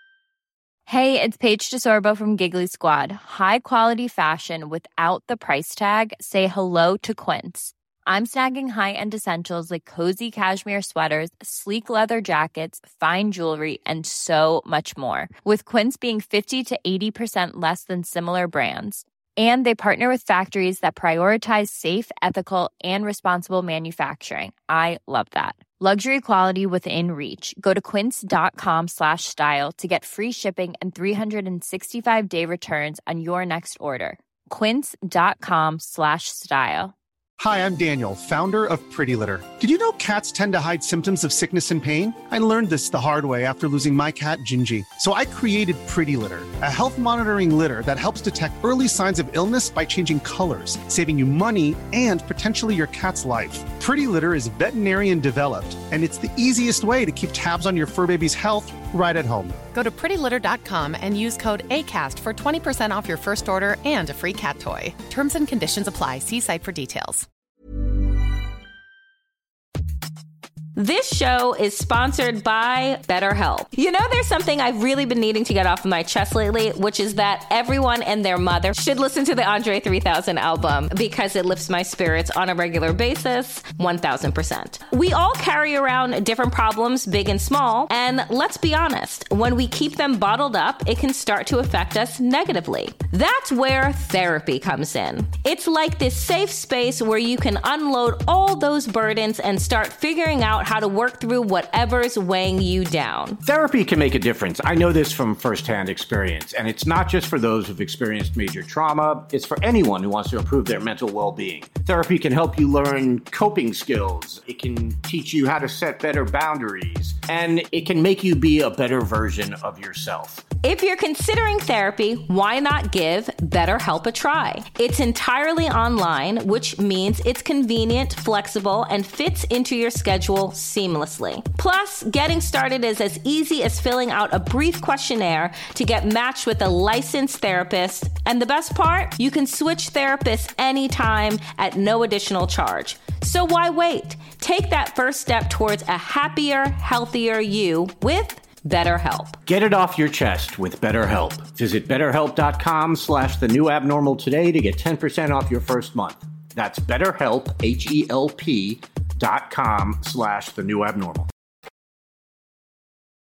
Hey, it's Paige DeSorbo from Giggly Squad. High quality fashion without the price tag. Say hello to Quince. I'm snagging high-end essentials like cozy cashmere sweaters, sleek leather jackets, fine jewelry, and so much more. With Quince being 50 to 80% less than similar brands. And they partner with factories that prioritize safe, ethical, and responsible manufacturing. I love that. Luxury quality within reach. Go to quince.com slash style to get free shipping and 365 day returns on your next order. Quince.com slash style. Hi, I'm Daniel, founder of Pretty Litter. Did you know cats tend to hide symptoms of sickness and pain? I learned this the hard way after losing my cat, Gingy. So I created Pretty Litter, a health monitoring litter that helps detect early signs of illness by changing colors, saving you money and potentially your cat's life. Pretty Litter is veterinarian developed, and it's the easiest way to keep tabs on your fur baby's health right at home. Go to prettylitter.com and use code ACAST for 20% off your first order and a free cat toy. Terms and conditions apply. See site for details. This show is sponsored by BetterHelp. You know, there's something I've really been needing to get off of my chest lately, which is that everyone and their mother should listen to the Andre 3000 album because it lifts my spirits on a regular basis 1000%. We all carry around different problems, big and small, and let's be honest, when we keep them bottled up, it can start to affect us negatively. That's where therapy comes in. It's like this safe space where you can unload all those burdens and start figuring out how to work through whatever's weighing you down. Therapy can make a difference. I know this from firsthand experience, and it's not just for those who've experienced major trauma, it's for anyone who wants to improve their mental well being. Therapy can help you learn coping skills, it can teach you how to set better boundaries, and it can make you be a better version of yourself. If you're considering therapy, why not give BetterHelp a try? It's entirely online, which means it's convenient, flexible, and fits into your schedule seamlessly. Plus, getting started is as easy as filling out a brief questionnaire to get matched with a licensed therapist. And the best part, you can switch therapists anytime at no additional charge. So why wait? Take that first step towards a happier, healthier you with BetterHelp. Get it off your chest with BetterHelp. Visit betterhelp.com slash the new abnormal today to get 10% off your first month. That's betterhelp, H-E-L-P dot com slash the new abnormal.